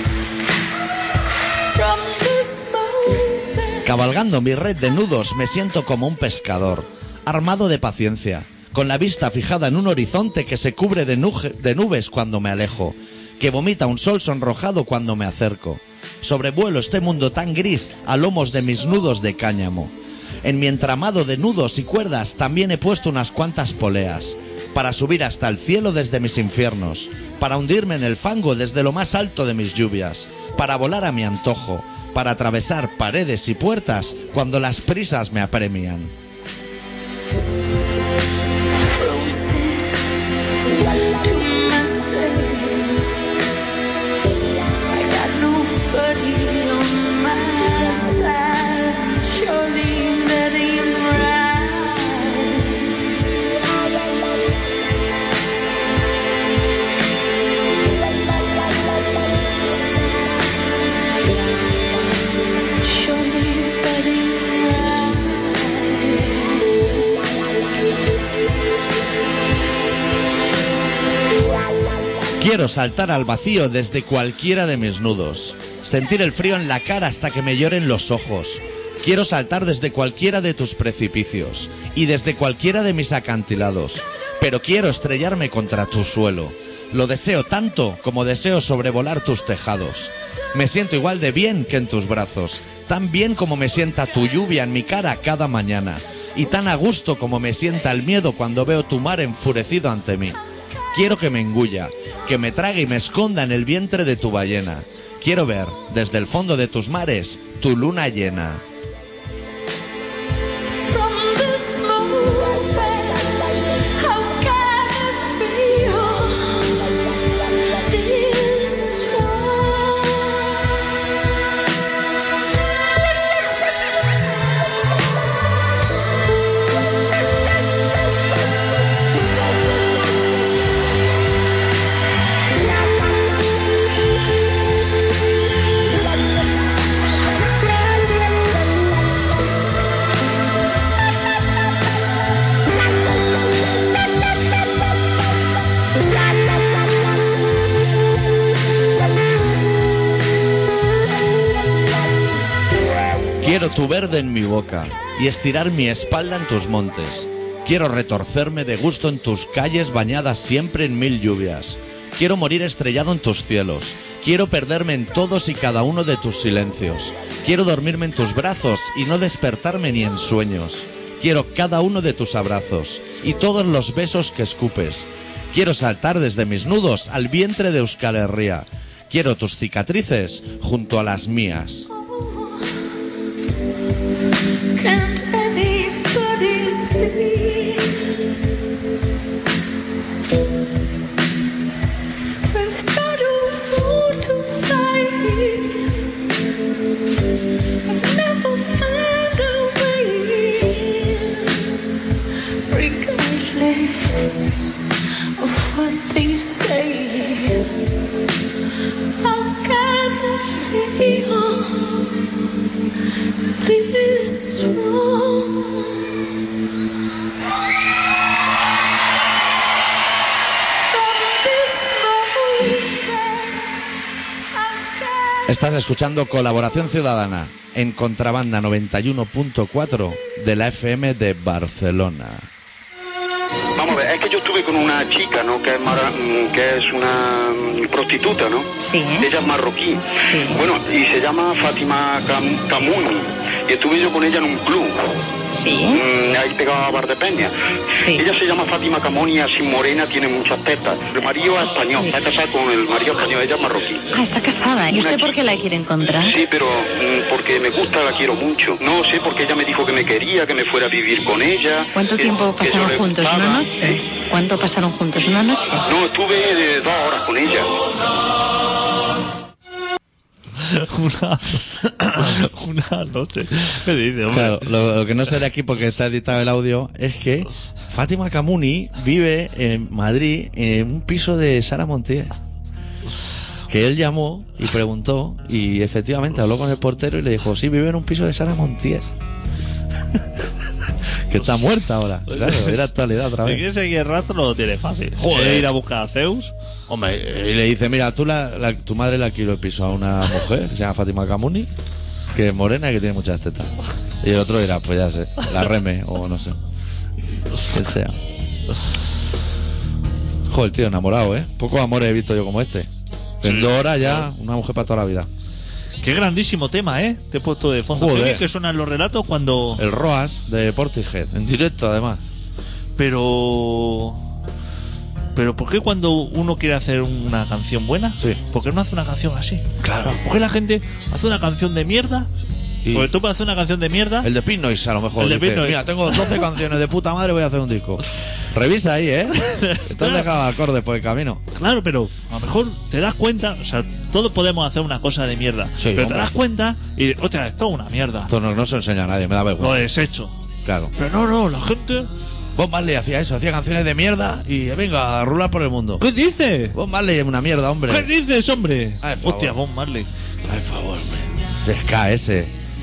From this moment. Cabalgando mi red de nudos me siento como un pescador, armado de paciencia, con la vista fijada en un horizonte que se cubre de, nuje- de nubes cuando me alejo, que vomita un sol sonrojado cuando me acerco. Sobrevuelo este mundo tan gris a lomos de mis nudos de cáñamo. En mi entramado de nudos y cuerdas también he puesto unas cuantas poleas, para subir hasta el cielo desde mis infiernos, para hundirme en el fango desde lo más alto de mis lluvias, para volar a mi antojo, para atravesar paredes y puertas cuando las prisas me apremian. Surely, but in right. Quiero saltar al vacío desde cualquiera de mis nudos, sentir el frío en la cara hasta que me lloren los ojos. Quiero saltar desde cualquiera de tus precipicios y desde cualquiera de mis acantilados, pero quiero estrellarme contra tu suelo. Lo deseo tanto como deseo sobrevolar tus tejados. Me siento igual de bien que en tus brazos, tan bien como me sienta tu lluvia en mi cara cada mañana, y tan a gusto como me sienta el miedo cuando veo tu mar enfurecido ante mí. Quiero que me engulla, que me trague y me esconda en el vientre de tu ballena. Quiero ver, desde el fondo de tus mares, tu luna llena. From this moment, how can it feel this Quiero tu verde en mi boca y estirar mi espalda en tus montes. Quiero retorcerme de gusto en tus calles bañadas siempre en mil lluvias. Quiero morir estrellado en tus cielos. Quiero perderme en todos y cada uno de tus silencios. Quiero dormirme en tus brazos y no despertarme ni en sueños. Quiero cada uno de tus abrazos y todos los besos que escupes. Quiero saltar desde mis nudos al vientre de Euskal Herria. Quiero tus cicatrices junto a las mías. Can't anybody see? We've got a war to fight. I've never found a way, regardless of what they say. How can it feel? This wrong. From this moment, I've got Estás escuchando Colaboración Ciudadana en Contrabanda 91.4 de la FM de Barcelona. Vamos a ver, es que yo estuve con una chica, ¿no? Que es, mara- mm, que es una mm, prostituta, ¿no? Sí. Ella es marroquí. ¿Eh? Sí. Bueno, y se llama Fátima Cam- Camuni. Y estuve yo con ella en un club, Sí. ¿eh? mm, ahí pegado a Valdepeña. Sí. Ella se llama Fátima Camoni, así morena, tiene muchas tetas. El marido es español, está casada con el marido español, ella es marroquí. Ah, está casada. ¿Y usted por qué la quiere encontrar? Sí, pero mm, porque me gusta, la quiero mucho. No sé, porque ella me dijo que me quería, que me fuera a vivir con ella. ¿Cuánto que- tiempo que yo pasaron le juntos? ¿Una gustaba. noche? ¿Cuánto pasaron juntos? ¿Una noche? No, estuve eh, dos horas con ella. una, una noche. Me dice, hombre. Claro, lo, lo que no sale aquí porque está editado el audio es que Fátima Camuni vive en Madrid en un piso de Sara Montiel. Que él llamó y preguntó y efectivamente habló con el portero y le dijo, sí, vive en un piso de Sara Montiel. que está muerta ahora. Claro, era actualidad otra Si vez. quieres seguir el rastro, lo tiene fácil. Joder. Puede ir a buscar a Zeus. Hombre, y le dice, mira, tú la, la- tu madre la quiero piso a una mujer que se llama Fátima Camuni, que es morena y que tiene muchas tetas. Y el otro dirá, pues ya sé, la reme o no sé. Que sea. Joder, tío, enamorado, ¿eh? Pocos amores he visto yo como este. En dos horas ya, una mujer para toda la vida. Qué grandísimo tema, ¿eh? Te he puesto de fondo. Joder. Qué bien que suenan los relatos cuando. El Roas de Portishead, en directo además. Pero. Pero ¿por qué cuando uno quiere hacer una canción buena? Sí. ¿Por qué no hace una canción así? Claro. ¿Por qué la gente hace una canción de mierda? Y- Porque tú para hacer una canción de mierda. El de Pink Noise a lo mejor. El de dice, Pink Noise. Mira, tengo 12 canciones de puta madre, voy a hacer un disco. Revisa ahí, ¿eh? Que Te has dejado acordes por el camino. Claro, pero a lo mejor te das cuenta, o sea, todos podemos hacer una cosa de mierda. Sí, pero hombre. te das cuenta y, hostia, esto es una mierda. Esto no, no se enseña a nadie, me da Lo vergüenza. deshecho. Claro. Pero no, no, la gente. Bob Marley hacía eso, hacía canciones de mierda y eh, venga a rular por el mundo. ¿Qué dices? Bob Marley es una mierda, Pues hombre. ¿Qué dices, hombre? Ay, por Hostia, Bob Marley. Por favor, hombre. Es KS.